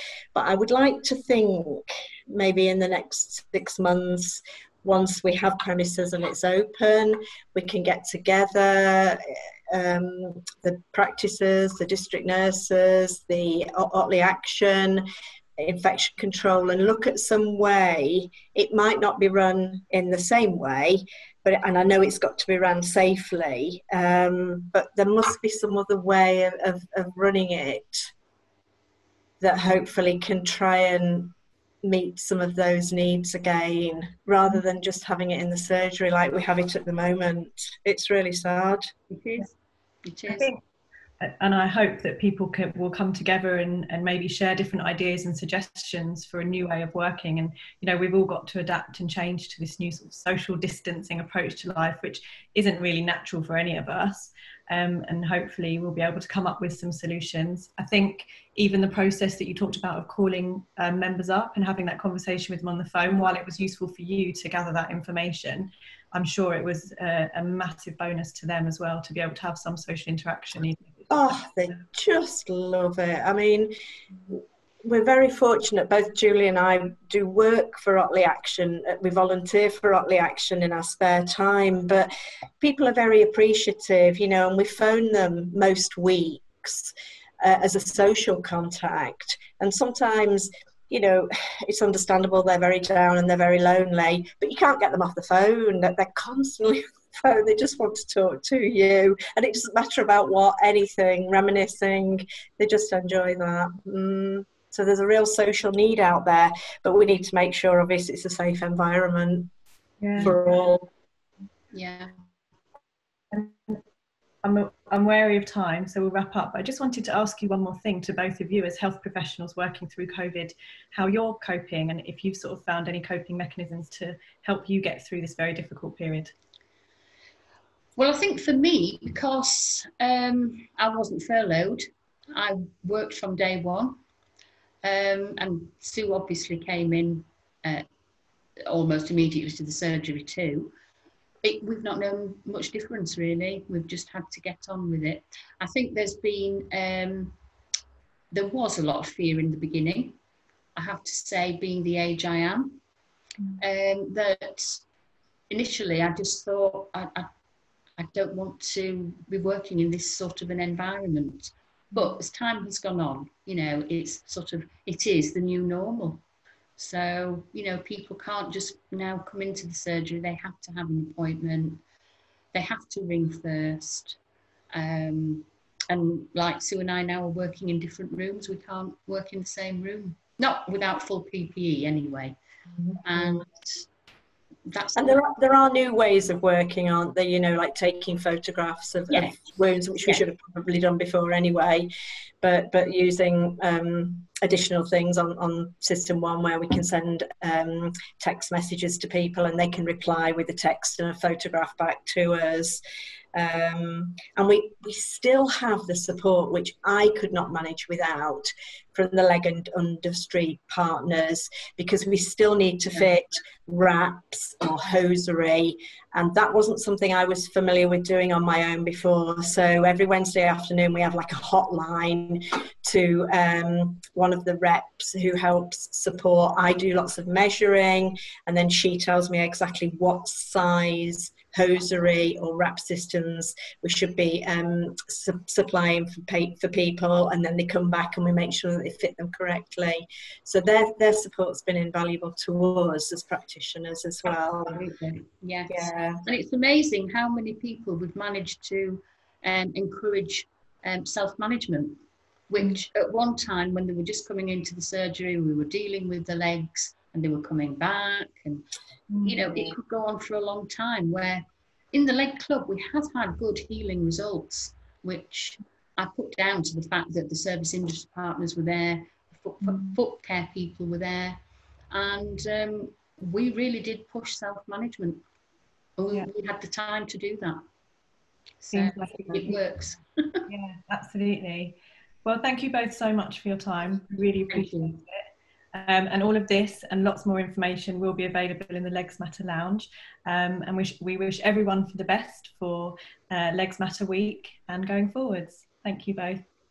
But I would like to think maybe in the next six months, once we have premises and it's open, we can get together. Um, the practices, the district nurses, the Otley Action, infection control and look at some way it might not be run in the same way but and i know it's got to be run safely um, but there must be some other way of, of, of running it that hopefully can try and meet some of those needs again rather than just having it in the surgery like we have it at the moment. It's really sad. It is. It is. I think and I hope that people can, will come together and, and maybe share different ideas and suggestions for a new way of working. And you know, we've all got to adapt and change to this new sort of social distancing approach to life, which isn't really natural for any of us. Um, and hopefully, we'll be able to come up with some solutions. I think even the process that you talked about of calling um, members up and having that conversation with them on the phone, while it was useful for you to gather that information, I'm sure it was a, a massive bonus to them as well to be able to have some social interaction. Oh, they just love it. I mean, we're very fortunate. Both Julie and I do work for Otley Action. We volunteer for Otley Action in our spare time, but people are very appreciative, you know, and we phone them most weeks uh, as a social contact. And sometimes you know, it's understandable they're very down and they're very lonely, but you can't get them off the phone. They're constantly on the phone. They just want to talk to you. And it doesn't matter about what, anything, reminiscing. They just enjoy that. Mm. So there's a real social need out there, but we need to make sure, obviously, it's a safe environment yeah. for all. Yeah. I'm, I'm wary of time, so we'll wrap up. I just wanted to ask you one more thing to both of you as health professionals working through COVID, how you're coping and if you've sort of found any coping mechanisms to help you get through this very difficult period. Well, I think for me, because um, I wasn't furloughed, I worked from day one. Um, and Sue obviously came in uh, almost immediately to the surgery too it, we've not known much difference really. We've just had to get on with it. I think there's been, um, there was a lot of fear in the beginning. I have to say, being the age I am, mm. um, that initially I just thought I, I, I don't want to be working in this sort of an environment. But as time has gone on, you know, it's sort of, it is the new normal. So, you know, people can't just now come into the surgery, they have to have an appointment, they have to ring first. Um, and like Sue and I now are working in different rooms, we can't work in the same room, not without full PPE anyway. Mm-hmm. And that's and there are there are new ways of working, aren't there? You know, like taking photographs of, yes. of wounds, which we should have probably done before anyway, but but using um, additional things on on SystmOne where we can send um, text messages to people and they can reply with a text and a photograph back to us. Um, and we, we still have the support which I could not manage without from the leg and industry partners because we still need to fit wraps or hosiery and that wasn't something I was familiar with doing on my own before. So every Wednesday afternoon we have like a hotline to um, one of the reps who helps support. I do lots of measuring and then she tells me exactly what size hosiery or wrap systems we should be um, su- supplying for, pay- for people and then they come back and we make sure that they fit them correctly. So their, their support's been invaluable to us as practitioners as well. Absolutely. yes. Yeah. And it's amazing how many people we've managed to um, encourage um, self-management which at one time when they were just coming into the surgery we were dealing with the legs and they were coming back. And you know it could go on for a long time where in the leg club we have had good healing results which i put down to the fact that the service industry partners were there foot, mm. foot care people were there. And um, we really did push self-management. And we, yeah. we, had the time to do that. So like it works. Yeah absolutely. Well thank you both so much for your time. Really appreciate it um, and all of this and lots more information will be available in the Legs Matter Lounge. Um, and we, we wish everyone for the best for uh, Legs Matter Week and going forwards. Thank you both.